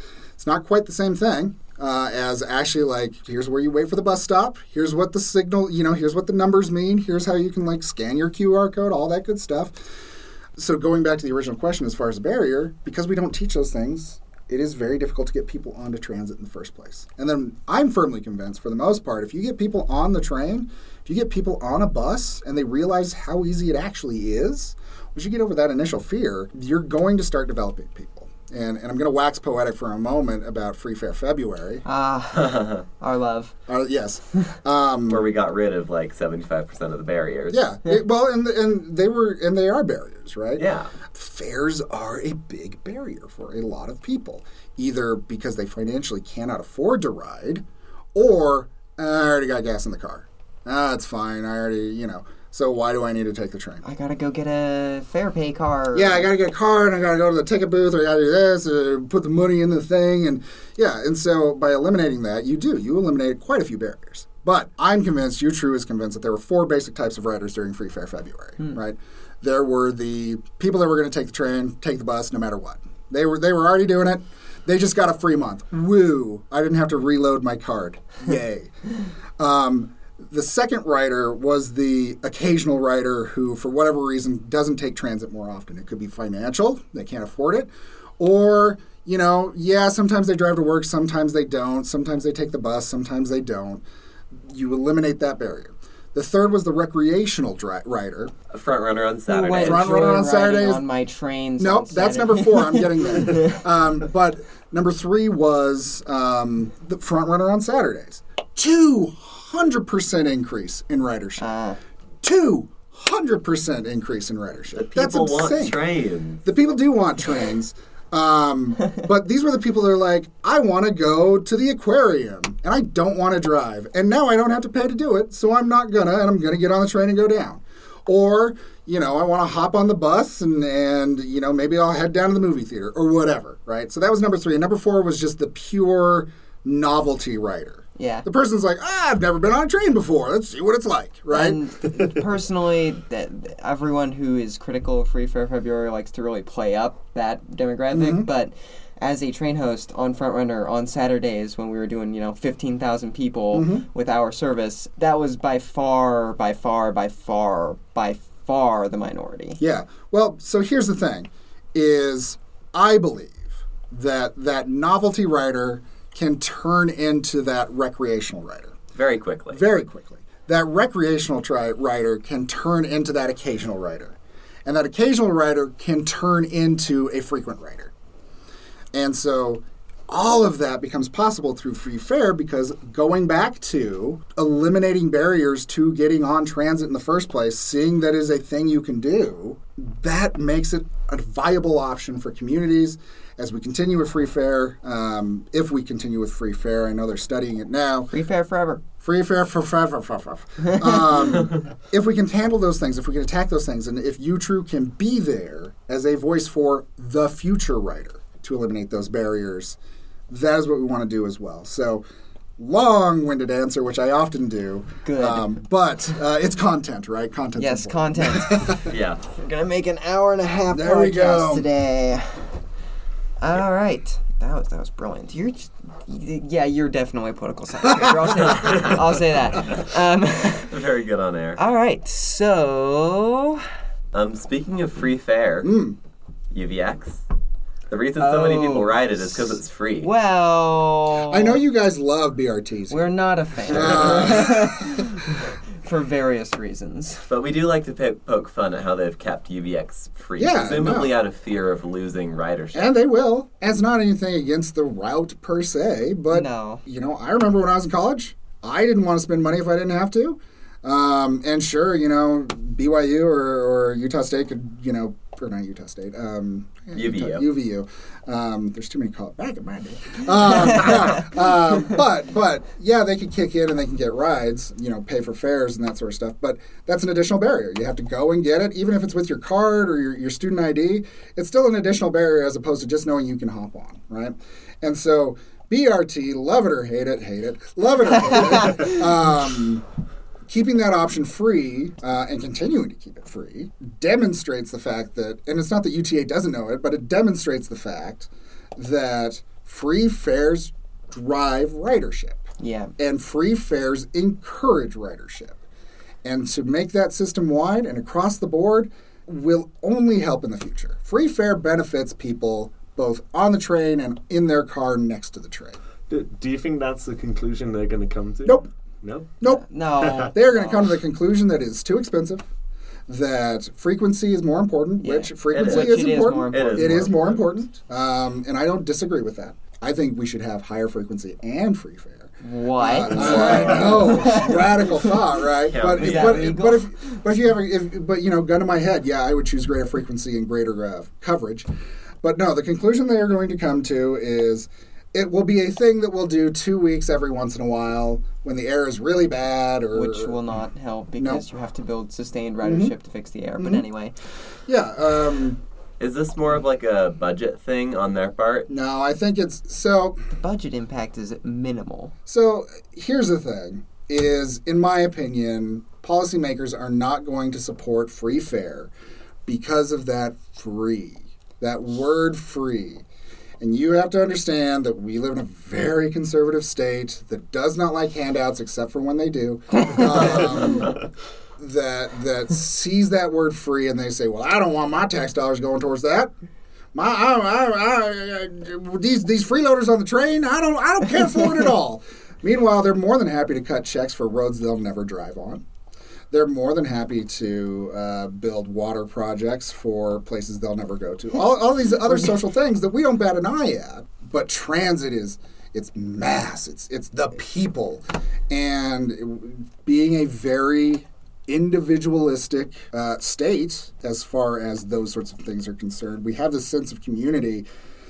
it's not quite the same thing uh, as actually like here's where you wait for the bus stop. Here's what the signal, you know, here's what the numbers mean. Here's how you can like scan your QR code, all that good stuff. So going back to the original question as far as barrier, because we don't teach those things, it is very difficult to get people onto transit in the first place. And then I'm firmly convinced, for the most part, if you get people on the train, if you get people on a bus and they realize how easy it actually is, once you get over that initial fear, you're going to start developing people. And, and I'm going to wax poetic for a moment about Free Fare February. Ah, our love. Uh, yes. Um, where we got rid of like 75% of the barriers. yeah. It- well, and, and they were, and they are barriers, right? Yeah. fares are a big barrier for a lot of people, either because they financially cannot afford to ride, or "Uh, I already got gas in the car. Ah, it's fine. I already, you know. So why do I need to take the train? I gotta go get a FAREPAY car. Yeah, I got to get a car and I got to go to the ticket booth or I got to do this, or put the money in the thing, and yeah. And so by eliminating that, you do you eliminate quite a few barriers. But I'm convinced, UTRU is convinced that there were four basic types of riders during Free Fare February, right? There were the people that were going to take the train, take the bus, no matter what. They were they were already doing it. They just got a free month. Woo! I didn't have to reload my card. Yay! Um, the second rider was the occasional rider who, for whatever reason, doesn't take transit more often. It could be financial, they can't afford it, or, you know, yeah, sometimes they drive to work, sometimes they don't, sometimes they take the bus, sometimes they don't. You eliminate that barrier. The third was the recreational dri- rider. A front runner on Who Saturday. went Front runner on Saturdays. On my trains. Nope, on that's Saturday. number four. I'm getting there. um, but number three was um, the front runner on Saturdays. Two hundred percent increase in ridership. Uh, Two 100% increase in ridership. The That's people want insane. trains. The people do want trains. Um, but these were the people that are like, I want to go to the aquarium and I don't want to drive. And now I don't have to pay to do it, so I'm not gonna, and I'm gonna get on the train and go down. Or, you know, I want to hop on the bus and, and, you know, maybe I'll head down to the movie theater or whatever, right? So that was number three. And number four was just the pure novelty rider. Yeah. The person's like, ah, I've never been on a train before. Let's see what it's like, right? And personally, everyone who is critical of Free Fare February likes to really play up that demographic. Mm-hmm. But as a train host on Frontrunner on Saturdays when we were doing, you know, 15,000 people Mm-hmm. with our service, that was by far, by far, by far, by far the minority. Yeah. Well, so here's the thing is I believe that that novelty rider can turn into that recreational rider. Very quickly. very quickly. That recreational tri- rider can turn into that occasional rider. And that occasional rider can turn into a frequent rider. And so all of that becomes possible through free fare because going back to eliminating barriers to getting on transit in the first place, seeing that is a thing you can do, that makes it a viable option for communities as we continue with free fare. Um, if we continue with free fare, I know they're studying it now. Free Fare forever. Free fare for forever. Um, if we can handle those things, if we can attack those things, and if UTRU can be there as a voice for the future rider to eliminate those barriers, that is what we want to do as well. So, long-winded answer, which I often do. Good. Um, but uh, it's content, right? Content. Yes, content. Yeah. We're gonna make an hour and a half There podcast we go. today. All right, that was that was brilliant. You're, just, yeah, you're definitely a political science major. I'll say that. I'll say that. Um, Very good on air. all right, so Um, speaking of free fare, Mm. UVX. The reason so many people Oh. ride it is because it's free. well, I know you guys love BRTs. we're not a fan Uh, for various reasons. But we do like to po- poke fun at how they've kept UVX free, Yeah, presumably no. out of fear of losing ridership. and they will. And it's not anything against the route per se, but No. you know, I remember when I was in college, I didn't want to spend money if I didn't have to. Um, and sure, you know, BYU or, or Utah State could, you know, or not Utah State, um, UVU. UVU. Um, there's too many call back in my day. Um, no, um, but but yeah, they could kick in and they can get rides, you know, pay for fares and that sort of stuff. But that's an additional barrier. You have to go and get it, even if it's with your card or your, your student ID. It's still an additional barrier as opposed to just knowing you can hop on, right? And so BRT, love it or hate it, hate it, love it or hate it. Keeping that option free uh, and continuing to keep it free demonstrates the fact that, and it's not that UTA doesn't know it, but it demonstrates the fact that free fares drive ridership Yeah, and free fares encourage ridership. And to make that system wide and across the board will only help in the future. Free fare benefits people both on the train and in their car next to the train. Do, do you think that's the conclusion they're going to come to? Nope. No? Nope. no, They are going to come to the conclusion that it's too expensive, that frequency is more important, Yeah. which frequency Which is, it is important. more important. It is more important. Um, and I don't disagree with that. I think we should have higher frequency and free fare. What? I know, radical thought, right? Yeah, but if, but, but if but if you have a, if but you know, gun to my head, yeah, I would choose greater frequency and greater uh, coverage. But no, the conclusion they are going to come to is it will be a thing that we'll do two weeks every once in a while when the air is really bad, or Which will not help because Nope. you have to build sustained ridership to fix the air. But Mhm. anyway, yeah. Um, Is this more of like a budget thing on their part? no, I think it's so. the budget impact is minimal. So here's the thing: is in my opinion, policymakers are not going to support free fare because of that free, that word free. And you have to understand that we live in a very conservative state that does not like handouts except for when they do. Um, that that sees that word free and they say, "Well, I don't want my tax dollars going towards that." My I, I, I, these these freeloaders on the train, I don't I don't care for it at all. Meanwhile, they're more than happy to cut checks for roads they'll never drive on. They're more than happy to uh, build water projects for places they'll never go to. All, all these other social things that we don't bat an eye at. But transit is it's mass. It's it's the people, and being a very individualistic uh, state as far as those sorts of things are concerned. We have this sense of community.